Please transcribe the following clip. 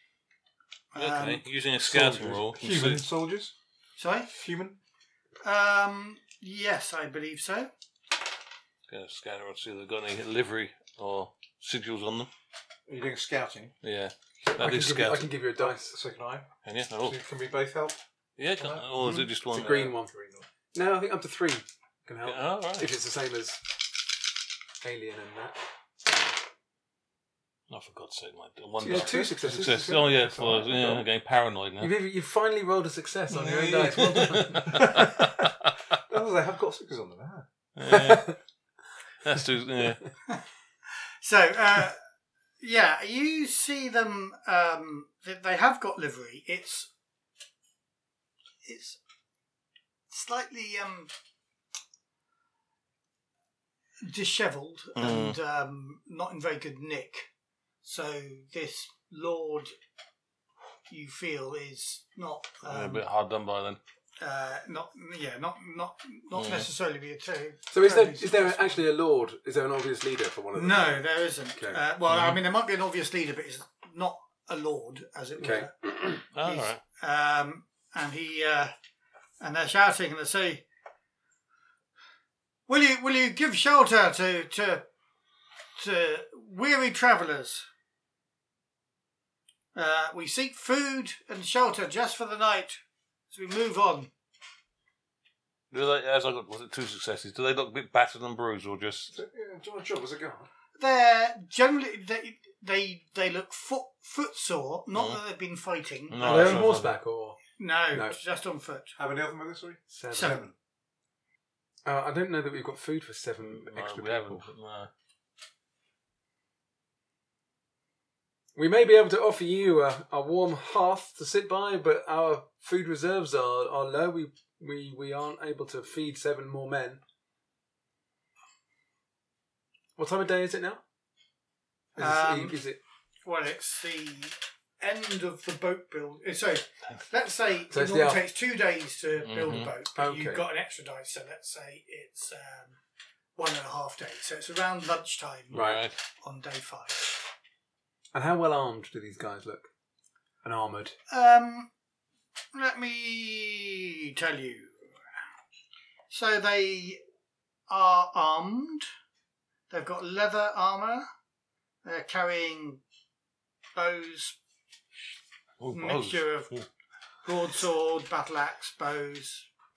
Okay, Um, using a scouting Soldiers. roll. you can Human see- soldiers? Sorry. Human? Um, yes, I believe so. Gonna scout around see if they've got any livery or sigils on them. Are you doing scouting? Yeah, I that can, is give you, I can scouting. give you a dice. So can I? And yeah, So oh, can we both help? yeah. Can, or is it just It's one? a green one. Green one. No, I think up to three can help. Yeah, all If right. it's the same as Alien and that. Oh, for God's sake, my one Yeah, die. two successes. success. Oh yeah, for, yeah, I'm getting paranoid now. You've, even- you've finally rolled a success on your own dice. Well done. yeah. Oh, they have got sixes on them. Ah. That's too. Yeah. So, uh, yeah, you see them. Um, they, they have got livery. It's it's slightly um, dishevelled and um, not in very good nick. So this lord, you feel, is not Yeah, a um, bit hard done by then. uh, not yeah not not not Yeah. necessarily be a terror. So is there is there actually a lord? Is there an obvious leader for one of them? No, there isn't. Okay. Mm-hmm. Uh, well, I mean, there might be an obvious leader, but it's not a lord, as it Okay. were. Oh, all He's- right. um, and he uh, and they're shouting and they say, "Will you will you give shelter to to to weary travellers? Uh, we seek food and shelter just for the night as we move on." Do they, as I got, was it two successes? Do they look a bit battered and bruised, or just? So, yeah, do you want a job as a guard? They're generally they they, they look foot footsore. Not that they've been fighting. No, Are they that's on not- horseback or No, Mm-hmm. No. just on foot. How many of them are there, sorry? seven? Seven. Uh, I don't know that we've got food for seven No, extra we people. haven't. No. We may be able to offer you a, a warm hearth to sit by, but our food reserves are, are low. We, we we aren't able to feed seven more men. What time of day is it now? Is, Um, it, is it Well, it's the end of the boat build. uh, So let's say So it it's the normally al- takes two days to build a Mhm. boat, but you've Okay. got an extra day. So let's say it's um, one and a half days. So it's around lunchtime Right. on day five. and how well armed do these guys look? And armored. Um, let me tell you. So they are armed. They've got leather armor. They're carrying bows, Oh, Mixture bows. Ooh. broadsword, battle axe, bows.